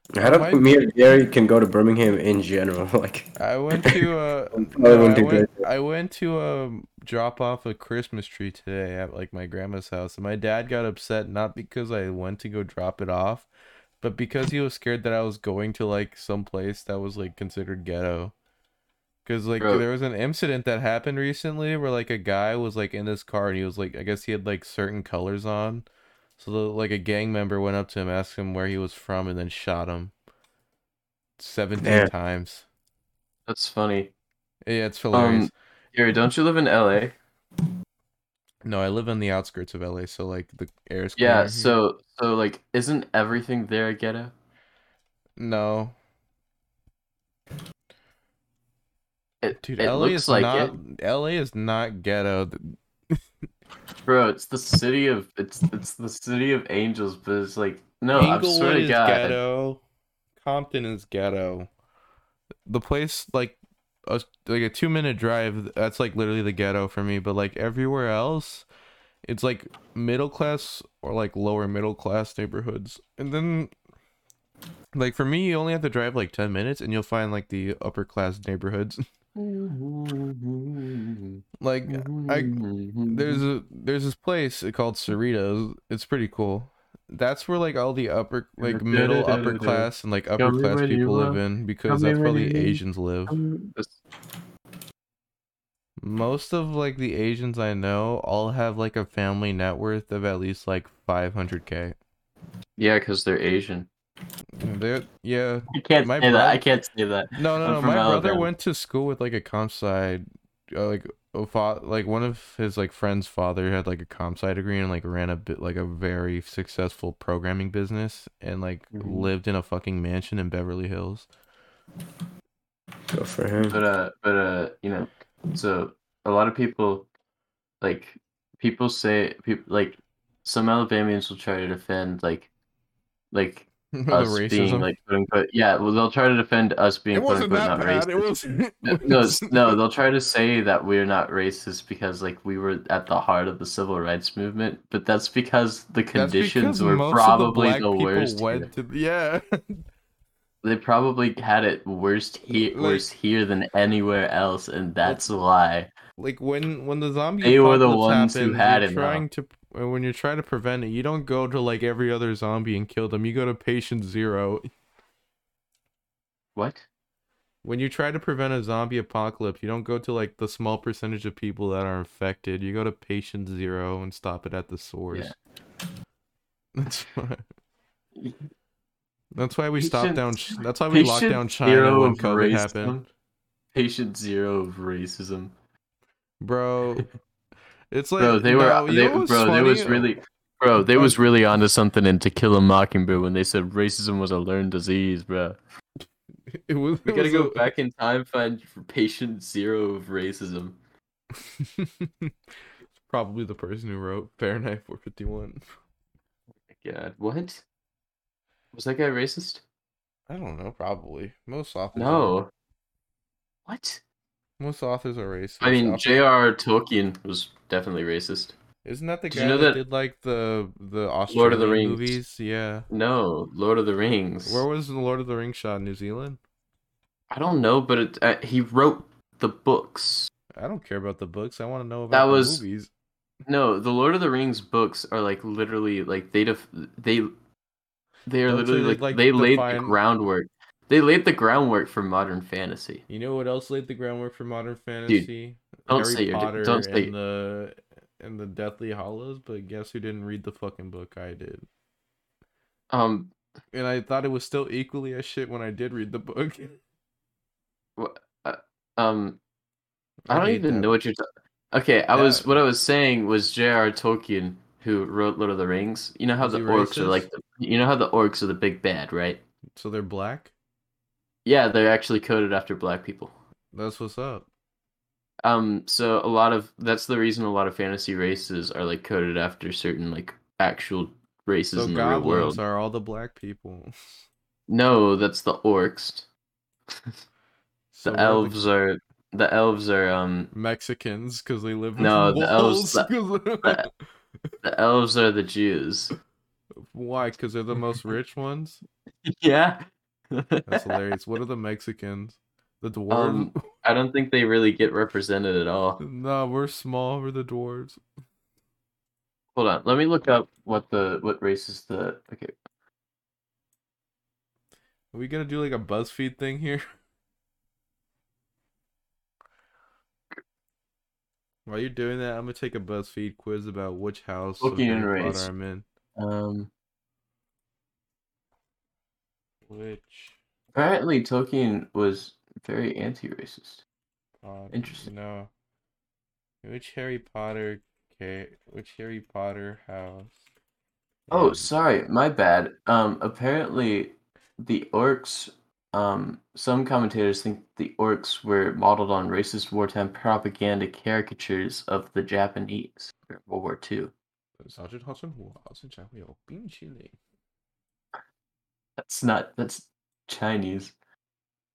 How Why- do me and Gary can go to Birmingham in general? Like, I went to uh I'm no, probably I, gonna do went, I went to um drop off a Christmas tree today at like my grandma's house and my dad got upset not because I went to go drop it off, but because he was scared that I was going to like some place that was like considered ghetto. Cause like Bro. there was an incident that happened recently where like a guy was like in his car and he was like I guess he had like certain colors on. So the, like a gang member went up to him, asked him where he was from, and then shot him seventeen Damn. times. That's funny. Yeah, it's hilarious. Um, Gary, don't you live in L.A.? No, I live on the outskirts of LA, so like the air is Yeah. cleaner here. So so like, isn't everything there a ghetto? no, It, dude, it LA looks is like not it. LA is not ghetto. Th- Bro, it's the city of it's it's the city of angels, but it's like no, I Inglewood swear to is God, ghetto. Compton is ghetto. The place like a, like a two minute drive. That's like literally the ghetto for me. But like everywhere else, it's like middle class or like lower middle class neighborhoods. And then like for me, you only have to drive like ten minutes, and you'll find like the upper class neighborhoods. like Mm-hmm. I there's a there's this place called Cerritos. It's pretty cool. That's where like all the upper like middle upper class and like upper Come class here, people Yuma. live in Come because that's where here. the Asians live. This- Most of like the Asians I know all have like a family net worth of at least like 500k. yeah, because they're Asian. They're yeah. I can't My say that. I brother- can't say that. No, no, I'm no. from My brother Alabama. went to school with like a comp sci, uh, like a fa- like one of his like friend's father had like a comp sci degree and like ran a bit like a very successful programming business and like Mhm. lived in a fucking mansion in Beverly Hills. Go for him. but uh but uh you know so a lot of people like people say people like some alabamians will try to defend like like The us being like quote unquote yeah well they'll try to defend us being it wasn't quote that unquote bad. not racist It was no s- no they'll try to say that we're not racist because like we were at the heart of the civil rights movement but that's because the That's conditions because were most of probably black the, people worst here. went to- yeah. they probably had it worst here Like- worse here than anywhere else and that's why like when when the zombie They were the ones apocalypse who happens, had you're it, though. trying to when you're trying to prevent it you don't go to like every other zombie and kill them you go to patient zero What? when you try to prevent a zombie apocalypse you don't go to like the small percentage of people that are infected you go to patient zero and stop it at the source that's why that's why we stopped Patient- down Ch- that's why we locked down china when covid happened Patient zero of racism. bro it's like Bro, they were no, you they, know what's bro, they was funny? really bro, they was really onto something in To Kill a Mockingbird when they said racism was a learned disease, bro. it was, We it gotta was go a- back in time, find patient zero of racism. Probably the person who wrote Fahrenheit 451. God, what? Was that guy racist? I don't know. Probably most Mm-hmm. authors. are, No. What? most authors are racist. I mean, Author- J.R.R. Tolkien was definitely racist. isn't that the did guy you know that, that- did like the the Australian Lord of the Rings. movies? Yeah. No, Lord of the Rings. Where was the Lord of the Rings shot? in New Zealand. I don't know, but it, uh, he wrote the books. I don't care about the books. I want to know about That the was- movies. No, the Lord of the Rings books are like literally like they def- they they are Don't literally they, like, like, they laid the define- groundwork. They laid the groundwork for modern fantasy. You know what else laid the groundwork for modern fantasy? Don't Harry say you're Potter don't say and the and the Deathly Hollows. But guess who didn't read the fucking book? I did. um and I thought it was still equally as shit when I did read the book. um I, don't hate even that. know what you're talking. Okay, I That- was what I was saying was J.R.R. Tolkien who wrote Lord of the Rings. You know how Was the he orcs are racist? like the, you know how the orcs are the big bad, right? So they're black. Yeah, they're actually coded after black people. That's what's up. Um, so a lot of that's the reason a lot of fantasy races are like coded after certain like actual races So in the real goblins world. are all the black people. No, that's the orcs. So The we're elves are the elves are um Mexicans because they live. No, with the elves- wolves, 'cause- the- the elves are the Jews. Why? Because they're the most rich ones. Yeah. That's hilarious. What are the Mexicans? The dwarves? Um, I don't think they really get represented at all. no, we're small. We're the dwarves. Hold on, let me look up what the what races the okay. Are we gonna do like a BuzzFeed thing here? While you're doing that, I'm gonna take a BuzzFeed quiz about which house of Tolkien Harry race. Potter I'm in. Um Which apparently Tolkien was very anti-racist. Potter? Interesting. Uh, No. Which Harry Potter? Okay, which Harry Potter house? Oh, is- sorry, my bad. Um, apparently the Um, orcs um, some commentators think the orcs were modeled on racist wartime propaganda caricatures of the Japanese during World War II. Sergeant Hudson, 我好像才会有冰淇淋. That's not that's Chinese.